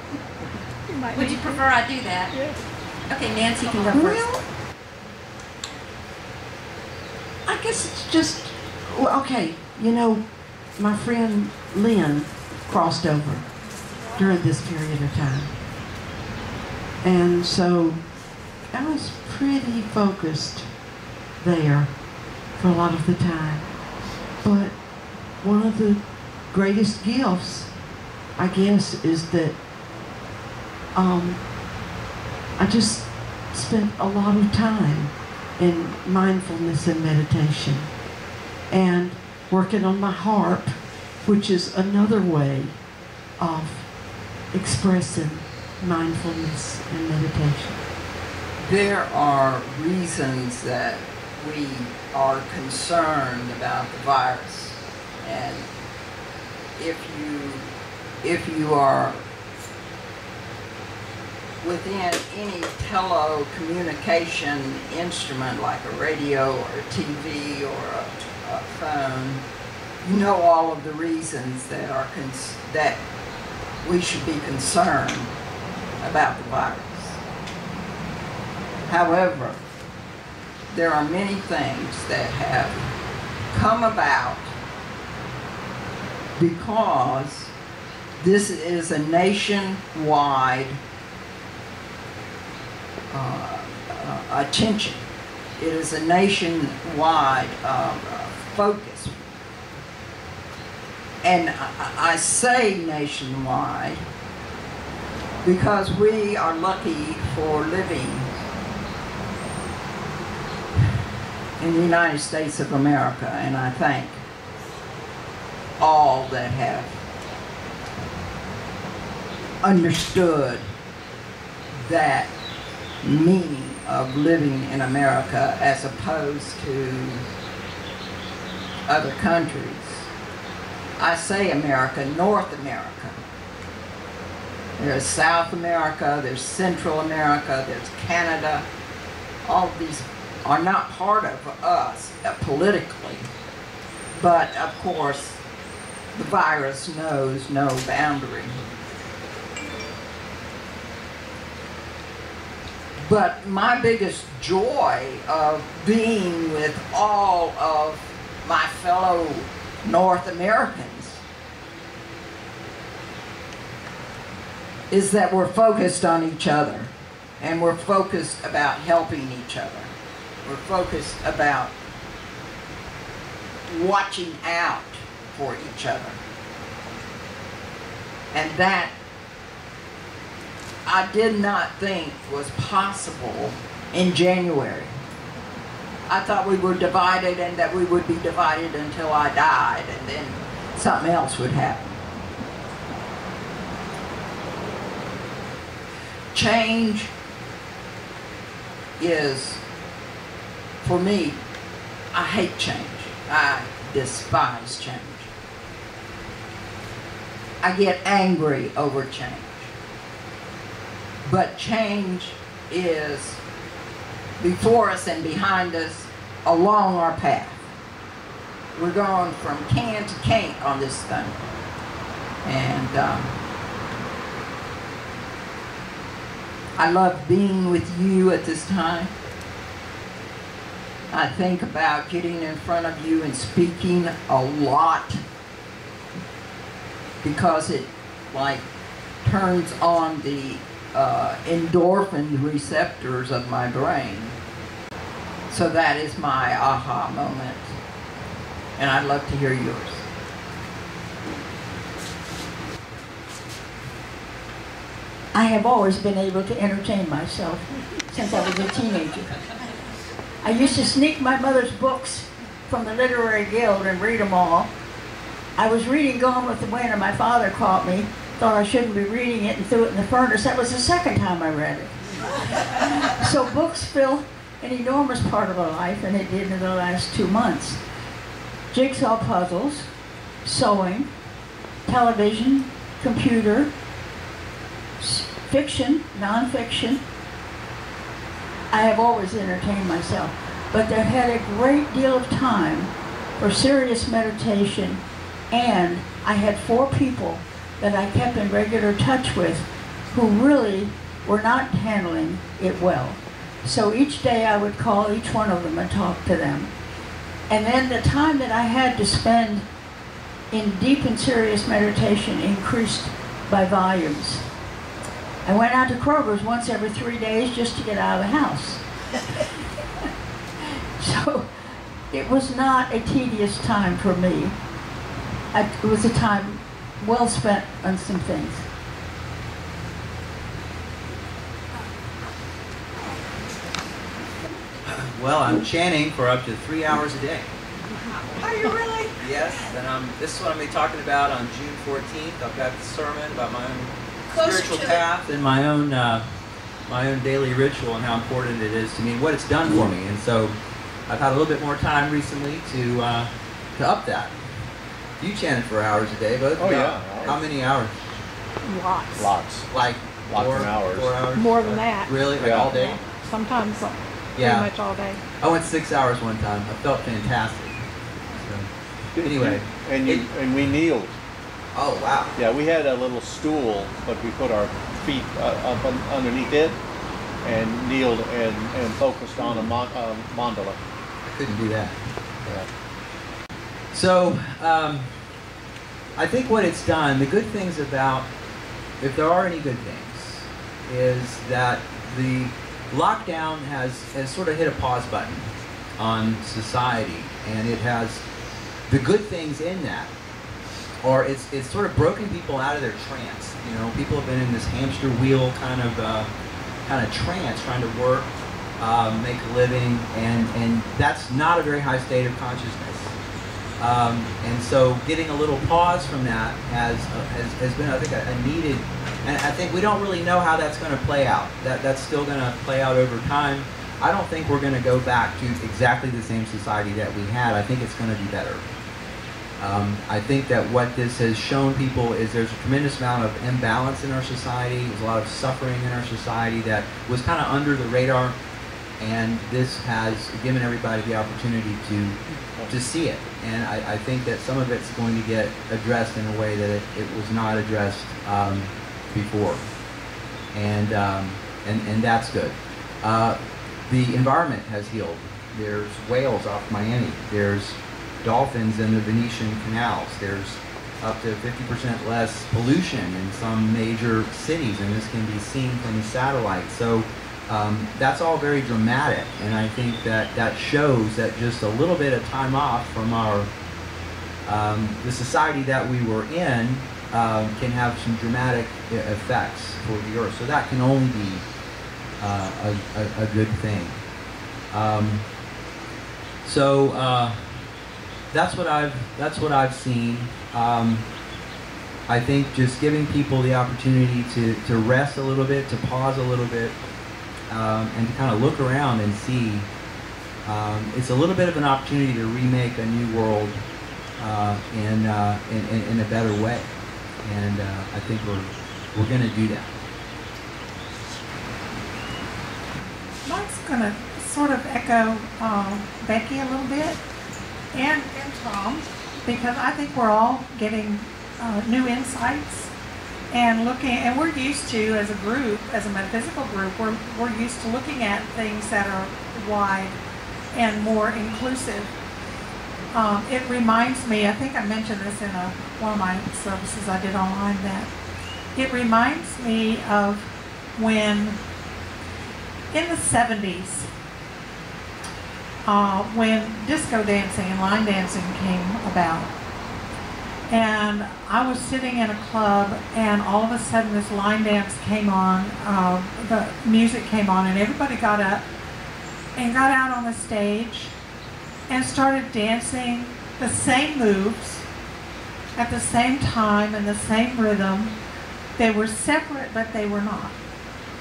Would you prefer I do that? Yeah. Okay, Nancy can go first. Well, I guess it's just well, okay. You know, my friend Lynn crossed over during this period of time, and so I was pretty focused there for a lot of the time. But one of the greatest gifts, I guess, is that um, I just spent a lot of time in mindfulness and meditation and working on my harp, which is another way of expressing mindfulness and meditation. There are reasons that we are concerned about the virus. And if you if you are within any telecommunication instrument like a radio or a TV or a uh, phone, you know all of the reasons that are that we should be concerned about the virus. However, there are many things that have come about because this is a nationwide Uh, uh, attention. It is a nationwide uh, uh focus. And I, I say nationwide because we are lucky for living in the United States of America, and I thank all that have understood that meaning of living in America as opposed to other countries. I say America, North America. There's South America, there's Central America, there's Canada. All these are not part of us uh, politically, but of course, the virus knows no boundary. But my biggest joy of being with all of my fellow North Americans is that we're focused on each other and we're focused about helping each other. We're focused about watching out for each other. And that I did not think was possible in January. I thought we were divided and that we would be divided until I died and then something else would happen. Change is, for me, I hate change. I despise change. I get angry over change. But change is before us and behind us along our path. We're going from can to can't on this thing. And um, I love being with you at this time. I think about getting in front of you and speaking a lot because it like turns on the uh, endorphin receptors of my brain. So that is my aha moment. And I'd love to hear yours. I have always been able to entertain myself since I was a teenager. I used to sneak my mother's books from the Literary Guild and read them all. I was reading Gone with the Wind and my father caught me, thought I shouldn't be reading it and threw it in the furnace. That was the second time I read it. so books fill an enormous part of our life and it did in the last two months. Jigsaw puzzles, sewing, television, computer, fiction, nonfiction. I have always entertained myself, but there had a great deal of time for serious meditation, and I had four people that I kept in regular touch with who really were not handling it well. So each day I would call each one of them and talk to them. And then the time that I had to spend in deep and serious meditation increased by volumes. I went out to Kroger's once every three days just to get out of the house. so it was not a tedious time for me. It was a time well spent on some things. Well, I'm chanting for up to three hours a day. Are you really? Yes, and um, this is what I'm going to be talking about on June 14th. I've got the sermon about my own Closer spiritual to it. path and my own uh, my own daily ritual and how important it is to me and what it's done for me. And so I've had a little bit more time recently to uh, to up that. You chanted for hours a day, but Oh, yeah, how many hours? Lots. Lots. Like Lots four, of hours. Four hours. More than that. Really? Like Yeah. all day? Sometimes Yeah. pretty much all day. I went six hours one time. I felt fantastic. So, Anyway, And you, and we kneeled. oh wow, Yeah, we had a little stool, but we put our feet uh, up un- underneath it and kneeled and, and focused on a mon- uh, mandala. I couldn't do that. Yeah. So, um, I think what it's done, the good things about, if there are any good things, is that the lockdown has, has sort of hit a pause button on society, and it has the good things in that, or it's, it's sort of broken people out of their trance. You know, people have been in this hamster wheel kind of uh, kind of trance, trying to work, um, make a living, and and that's not a very high state of consciousness. Um, and so getting a little pause from that has, uh, has, has been, I think, a, a needed, and I think we don't really know how that's going to play out. That, that's still going to play out over time. I don't think we're going to go back to exactly the same society that we had. I think it's going to be better. Um, I think that what this has shown people is there's a tremendous amount of imbalance in our society. There's a lot of suffering in our society that was kind of under the radar, and this has given everybody the opportunity to to see it. And I, I think that some of it's going to get addressed in a way that it, it was not addressed um, before, and um, and and that's good. Uh, the environment has healed. There's whales off Miami. There's dolphins in the Venetian canals. There's up to 50% less pollution in some major cities, and this can be seen from the satellite. So um, that's all very dramatic, and I think that that shows that just a little bit of time off from our um, the society that we were in um, can have some dramatic effects for the earth. So that can only be uh, a, a, a good thing. Um, so uh, that's what I've that's what I've seen. Um, I think just giving people the opportunity to, to rest a little bit, to pause a little bit, um, and to kind of look around and see. Um, it's a little bit of an opportunity to remake a new world uh, in, uh, in, in in a better way, and uh, I think we're we're going to do that. Mine's going to sort of echo uh, Becky a little bit and, and Tom because I think we're all getting uh, new insights and looking, and we're used to, as a group, as a metaphysical group, we're, we're used to looking at things that are wide and more inclusive. Um, it reminds me, I think I mentioned this in a, one of my services I did online, that it reminds me of when in the 70s, uh, when disco dancing and line dancing came about. And I was sitting in a club, and all of a sudden, this line dance came on, uh, the music came on, and everybody got up and got out on the stage and started dancing the same moves at the same time and the same rhythm. They were separate, but they were not.